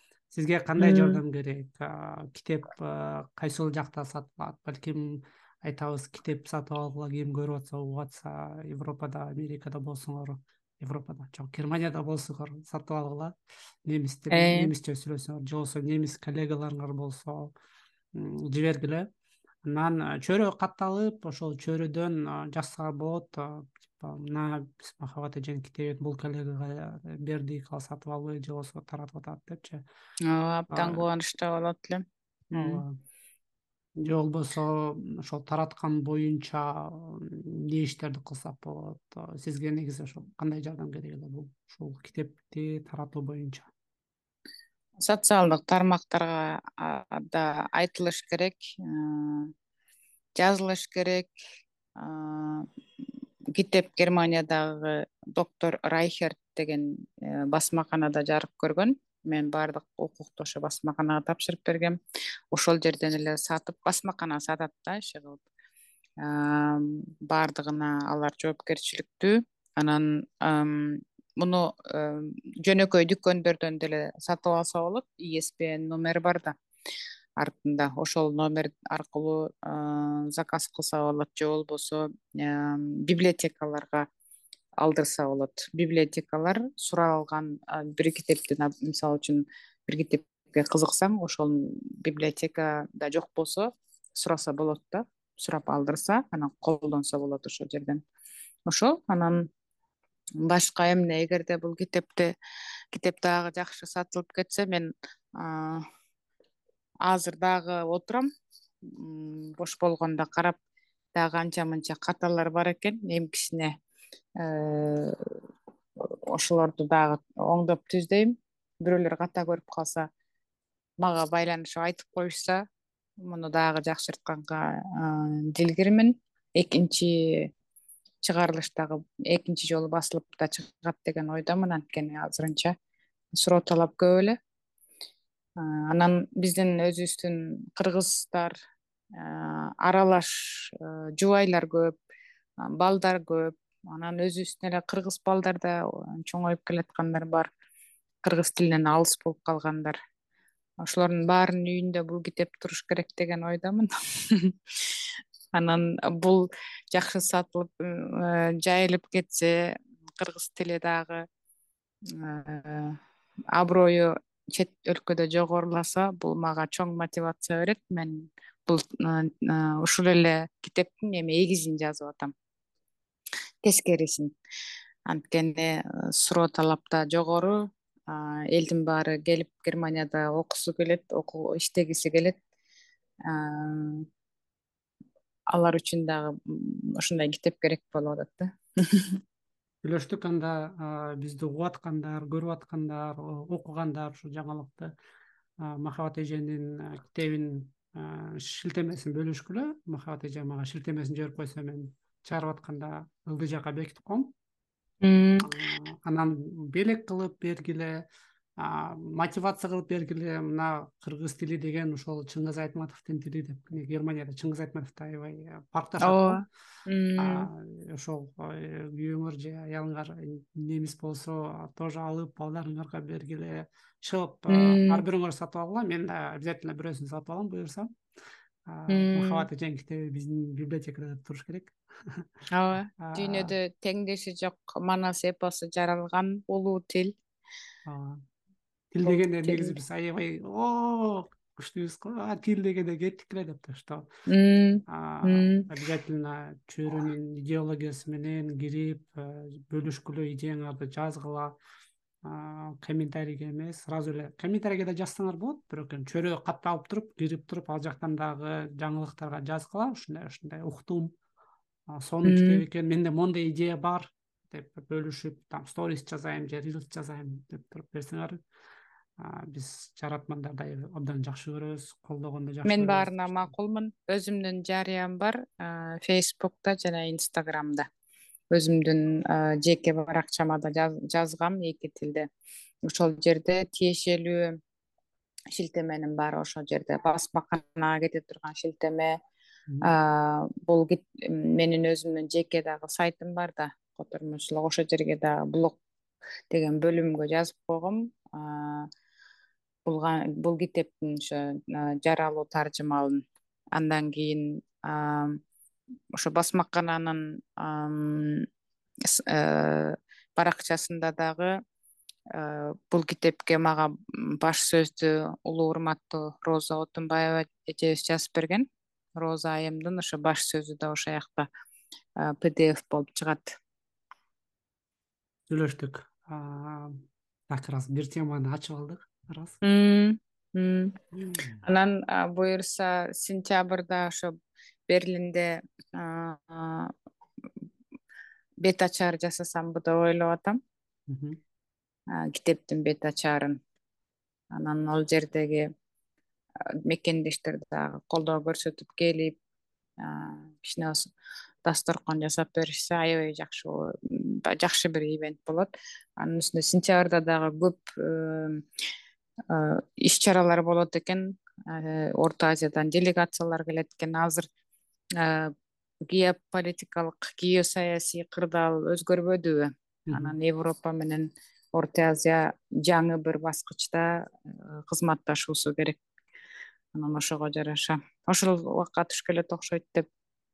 Сизге кандай жардам керек? Китеп кайсыл жакта сатылат? Балким айтабыз китеп сатып алгыла ким көрүп атса угуп атса европада америкада болсоңор европада. Жок германияда болсоңор сатып алгыла. Немис тил э. немисче сүйлөсөңөр же болбосо немис коллегаларыңар болсо жибергиле. Анан чөйрө катталып ошол чөйрөдөн жазсак болот типа мына биз махабат эженин китебин бул коллегага бердик ал сатып албайбы же болбосо таратып атат депчи. Ооба абдан кубанычтуу болот элем ооба же болбосо ошол тараткан боюнча эмне иштерди кылсак болот. Сизге негизи ошол кандай жардам керек эле бул ушул китепти таратуу боюнча. Социалдык тармактарга да айтылыш керек жазылыш керек. Китеп германиядагы доктор райхерт деген э, басмаканада жарык көргөн мен баардык укукту басмаканага тапшырып бергем. Ошол жерден эле сатып басмакана сатат да иши кылып. Баардыгына алар жоопкерчиликтүү. Анан муну жөнөкөй дүкөндөрдөн деле сатып алса болот испн номери бар да. Артында ошол номер аркылуу заказ кылса болот же болбосо библиотекаларга алдырса болот. Библиотекалар суралган бир китептин мисалы үчүн бир китепке кызыксаң ошол библиотекада жок болсо сураса болот да. Сурап алдырса анан колдонсо болот ошол жерден. Ошол анан башка эмне эгерде бул китепти китеп дагы жакшы сатылып кетсе мен азыр дагы отурам. Бош болгондо карап дагы анча мынча каталар бар экен эмкисине ошолорду дагы оңдоп түздөйм. Бирөөлөр ката көрүп калса мага байланышып айтып коюшса муну дагы жакшыртканга дилгирмин. Экинчи чыгарылыш дагы экинчи жолу басылып да чыгат деген ойдомун анткени азырынча. Суроо талап көп эле. Анан биздин өзүбүздүн кыргыздар аралаш жубайлар көп балдар көп анан өзүбүздүн эле кыргыз балдар да чоңоюп келаткандар бар. Кыргыз тилинен алыс болуп калгандар. Ошолордун баарынын үйүндө бул китеп туруш керек деген ойдомун. Анан бул жакшы сатылып э, жайылып кетсе кыргыз тили дагы э, аброю чет өлкөдө жогоруласа бул мага чоң мотивация берет. Мен бул э, ушул эле китептин эми эгизин жазып атам тескерисин анткени э, суроо талап да жогору элдин баары келип германияда окугусу келет иштегиси келет. Алар үчүн дагы ушундай китеп керек болуп атат да. Сүйлөштүк анда бизди угуп аткандар көрүп аткандар окугандар ушул жаңылыкты махабат эженин китебин шилтемесин бөлүшкүлө махабат эже мага шилтемесин жиберип койсо мен чыгарып атканда ылдый жакка бекитип коем анан белек кылып бергиле мотивация кылып бергиле мына кыргыз тили деген ушол чыңгыз айтматовдун тили деп германияда чыңгыз айтматов да аябай паркташат го ошол күйөөңөр же аялыңар немис болсо тоже алып балдарыңарга бергиле шығып ар бирөөңөр сатып алгыла мен да обязательно бирөөсүн сатып алам буюрса. Махабат эженин китеби биздин библиотекада туруш керек ооба дүйнөдө теңдеши жок манас эпосу жаралган улуу тил. Ооба тил дегенде негизи биз аябай о күчтүүбүз го тил дегенде кеттик эле деп да. Что обязательно чөйрөнүн идеологиясы менен кирип бөлүшкүлө идеяңарды жазгыла. Комментарийге эмес сразу эле комментарийге да жазсаңар болот бирок эми чөйрө катталып туруп кирип туруп ал жактан дагы жаңылыктарга жазгыла ушундай ушундай уктум сонун китеп экен менде моундай идея бар деп бөлүшүп там сторис жазайын же рилс жазайын деп туруп берсеңер биз жаратмандарды абдан жакшы көрөбүз колдогонду жакшы мен баарына макулмун. Өзүмдүн жарыям бар фейсбукта жана инстаграмда. Өзүмдүн жеке баракчама да жазгам эки тилде. Ошол жерде тиешелүү шилтеменин баары ошол жерде басмаканага кете турган шилтеме бул менин өзүмдүн жеке дагы сайтым бар да котормочулук ошол жерге дагы блог деген бөлүмгө жазып койгом бул китептин ошо жаралуу таржымалын андан кийин ошо басмакананын э, баракчасында дагы э, бул китепке мага баш сөздү улуу урматтуу роза отунбаева эжебиз жазып берген роза айымдын ошо баш сөзү да ошол жакта pdf болуп чыгат. Сүйлөштүк. Так раз бир теманы ачып алдык ырас анан буюрса сентябрда ошо берлинде бет ачаар жасасамбы деп ойлоп атам. Китептин бет ачаарын. Анан ал жердеги мекендештер дагы колдоо көрсөтүп келип кичине болсо дасторкон жасап беришсе аябай жакшы жакшы бир ивент болот. Анын үстүнө сентябрда дагы көп иш чаралар болот экен. Орто азиядан делегациялар келет экен. Азыр геополитикалык геосаясий кырдаал өзгөрбөдүбү. Анан европа менен орто азия жаңы бир баскычта кызматташуусу керек анан ошого жараша. Ошол убакка туш келет окшойт деп